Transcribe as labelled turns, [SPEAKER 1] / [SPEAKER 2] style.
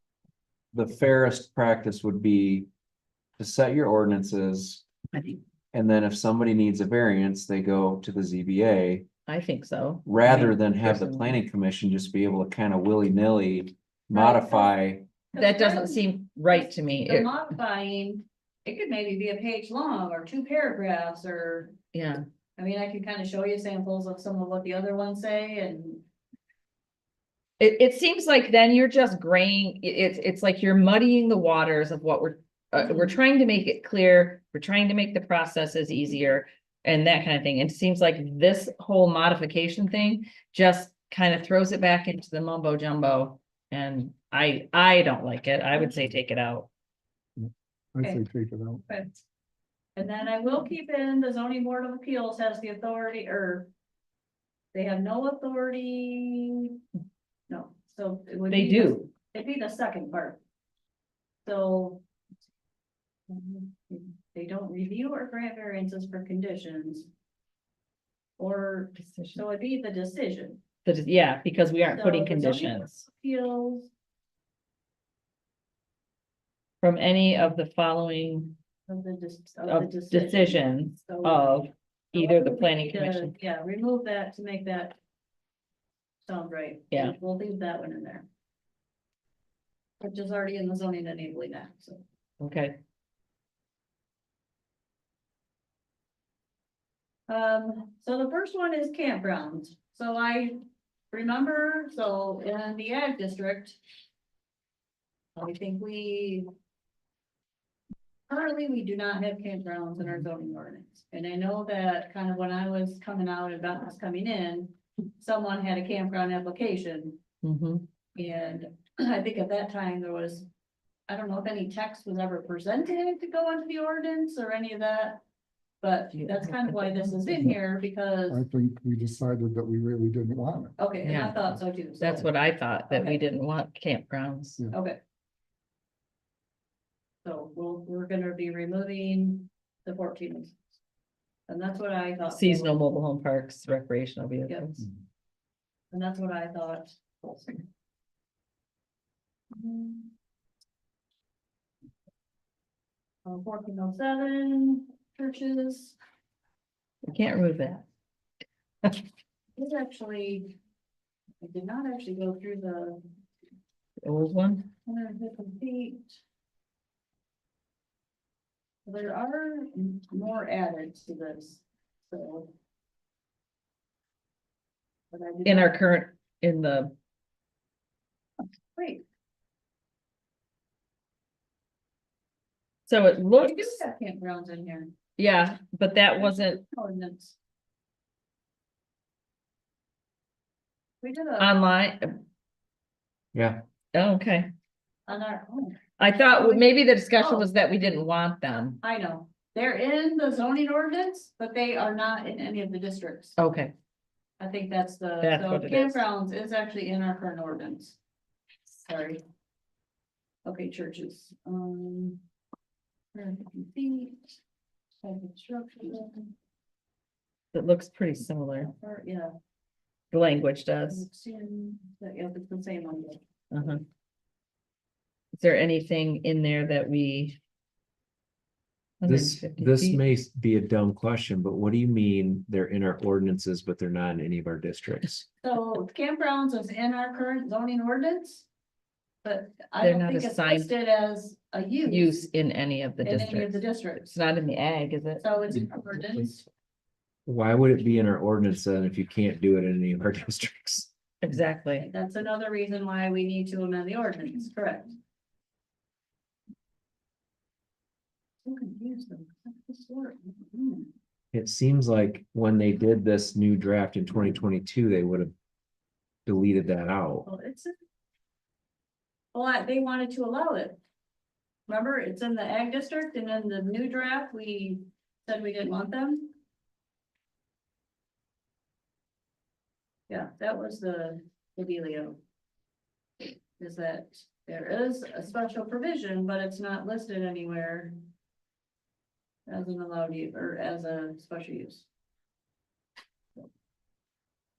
[SPEAKER 1] the fairest practice would be to set your ordinances,
[SPEAKER 2] I think,
[SPEAKER 1] and then if somebody needs a variance, they go to the ZBA.
[SPEAKER 2] I think so.
[SPEAKER 1] Rather than have the
[SPEAKER 2] Personally.
[SPEAKER 1] planning commission just be able to kind of willy-nilly modify,
[SPEAKER 2] That doesn't seem right to me.
[SPEAKER 3] The
[SPEAKER 2] It-
[SPEAKER 3] modifying, it could maybe be a page long or two paragraphs or,
[SPEAKER 2] Yeah,
[SPEAKER 3] I mean, I can kind of show you samples of some of what the other ones say and.
[SPEAKER 2] it, it seems like then you're just graying, it, it's, it's like you're muddying the waters of what we're, uh, we're
[SPEAKER 3] Mm-hmm.
[SPEAKER 2] trying to make it clear, we're trying to make the processes easier and that kind of thing. And it seems like this whole modification thing just kind of throws it back into the mumbo jumbo. And I, I don't like it. I would
[SPEAKER 3] Mm-hmm.
[SPEAKER 2] say take it out.
[SPEAKER 4] I
[SPEAKER 3] Okay.
[SPEAKER 4] say take it out.
[SPEAKER 3] And then I will keep in, the zoning board of appeals has the authority or. They have no authority, no, so. it would
[SPEAKER 2] They
[SPEAKER 3] be the-
[SPEAKER 2] do.
[SPEAKER 3] It'd be the second part. So. They don't review or grant variances for conditions. Or, so it'd be the decision.
[SPEAKER 2] That is- yeah, because we aren't
[SPEAKER 3] So
[SPEAKER 2] putting
[SPEAKER 3] the zoning board of
[SPEAKER 2] conditions
[SPEAKER 3] Appeals.
[SPEAKER 2] from any of the following
[SPEAKER 3] Of the, dis-
[SPEAKER 2] of
[SPEAKER 3] of the decision.
[SPEAKER 2] decisions
[SPEAKER 3] So-
[SPEAKER 2] of
[SPEAKER 3] so
[SPEAKER 2] either the
[SPEAKER 3] we
[SPEAKER 2] planning
[SPEAKER 3] need to-
[SPEAKER 2] commission.
[SPEAKER 3] Yeah, remove that to make that. Sound right.
[SPEAKER 2] Yeah.
[SPEAKER 3] We'll leave that one in there. Which is already in the zoning enabling act, so.
[SPEAKER 2] Okay,
[SPEAKER 3] Um, so the first one is campgrounds. So I remember, so in the ag district. I think we. Currently, we do not have campgrounds in our zoning ordinance, and I know that kind of when I was coming out and about was coming in. Someone had a campground application
[SPEAKER 2] hmm
[SPEAKER 3] and I think at that time there was, I don't know if any text was ever presented to go into the ordinance or any of that. But
[SPEAKER 2] Yeah.
[SPEAKER 3] that's kind of why this is in here
[SPEAKER 4] I
[SPEAKER 3] because,
[SPEAKER 4] think we decided that we really didn't want it.
[SPEAKER 3] okay, and I
[SPEAKER 2] Yeah.
[SPEAKER 3] thought so too. so-
[SPEAKER 2] that's what I thought, that we
[SPEAKER 3] Okay.
[SPEAKER 2] didn't want campgrounds.
[SPEAKER 4] Yeah.
[SPEAKER 3] Okay. So we'll, we're gonna be removing the fourteen. And that's what I thought.
[SPEAKER 2] Seasonal mobile home parks, recreational vehicles.
[SPEAKER 3] And that's what I thought. Fourteen oh seven churches.
[SPEAKER 2] We can't remove that.
[SPEAKER 3] It's actually, I did not actually go through the
[SPEAKER 2] The Old one,
[SPEAKER 3] one hundred and fifty feet. There are m- more added to this, so. But I did
[SPEAKER 2] in
[SPEAKER 3] not-
[SPEAKER 2] our current, in the,
[SPEAKER 3] Wait,
[SPEAKER 2] so it
[SPEAKER 3] we
[SPEAKER 2] looks,
[SPEAKER 3] do have campgrounds in here.
[SPEAKER 2] yeah, but that wasn't
[SPEAKER 3] Ordinance. We did a,
[SPEAKER 2] Um, online. uh,
[SPEAKER 1] Yeah.
[SPEAKER 2] Oh, Okay,
[SPEAKER 3] on our, own.
[SPEAKER 2] I thought maybe the discussion
[SPEAKER 3] Oh.
[SPEAKER 2] was that we didn't want them.
[SPEAKER 3] I know, they're in the zoning ordinance, but they are not in any of the districts.
[SPEAKER 2] Okay,
[SPEAKER 3] I think that's the,
[SPEAKER 2] That's
[SPEAKER 3] so
[SPEAKER 2] what it is.
[SPEAKER 3] campgrounds is actually in our current ordinance. Sorry. Okay, churches, um. 150 feet, side of construction,
[SPEAKER 2] it looks pretty similar.
[SPEAKER 3] or, Yeah.
[SPEAKER 2] The language does.
[SPEAKER 3] it's in- but, yeah, it's the same one.
[SPEAKER 2] Uh-huh. Is there anything in there that we?
[SPEAKER 1] this,
[SPEAKER 2] 150
[SPEAKER 1] this
[SPEAKER 2] feet?
[SPEAKER 1] may s- be a dumb question, but what do you mean they're in our ordinances, but they're not in any of our districts?
[SPEAKER 3] So campgrounds is in our current zoning ordinance. But I
[SPEAKER 2] They're
[SPEAKER 3] don't
[SPEAKER 2] not
[SPEAKER 3] think it's
[SPEAKER 2] assigned
[SPEAKER 3] listed as a use.
[SPEAKER 2] Use in any of the
[SPEAKER 3] In any of
[SPEAKER 2] districts.
[SPEAKER 3] the districts,
[SPEAKER 2] It's not in the ag, is it?
[SPEAKER 3] so it's in our ordinance,
[SPEAKER 1] Why would it be in our ordinance then if you can't do it in any of our districts?
[SPEAKER 2] Exactly.
[SPEAKER 3] that's another reason why we need to amend the ordinance, correct? So confused though, 'cause that's the sort, mm,
[SPEAKER 1] It seems like when they did this new draft in twenty twenty-two, they would have deleted that out.
[SPEAKER 3] Well, it's. a- Well, I- they wanted to allow it. Remember, it's in the ag district and in the new draft, we said we didn't want them. Yeah, that was the, the dealio. Is that there is a special provision, but it's not listed anywhere. As an allowed use or as a special use. So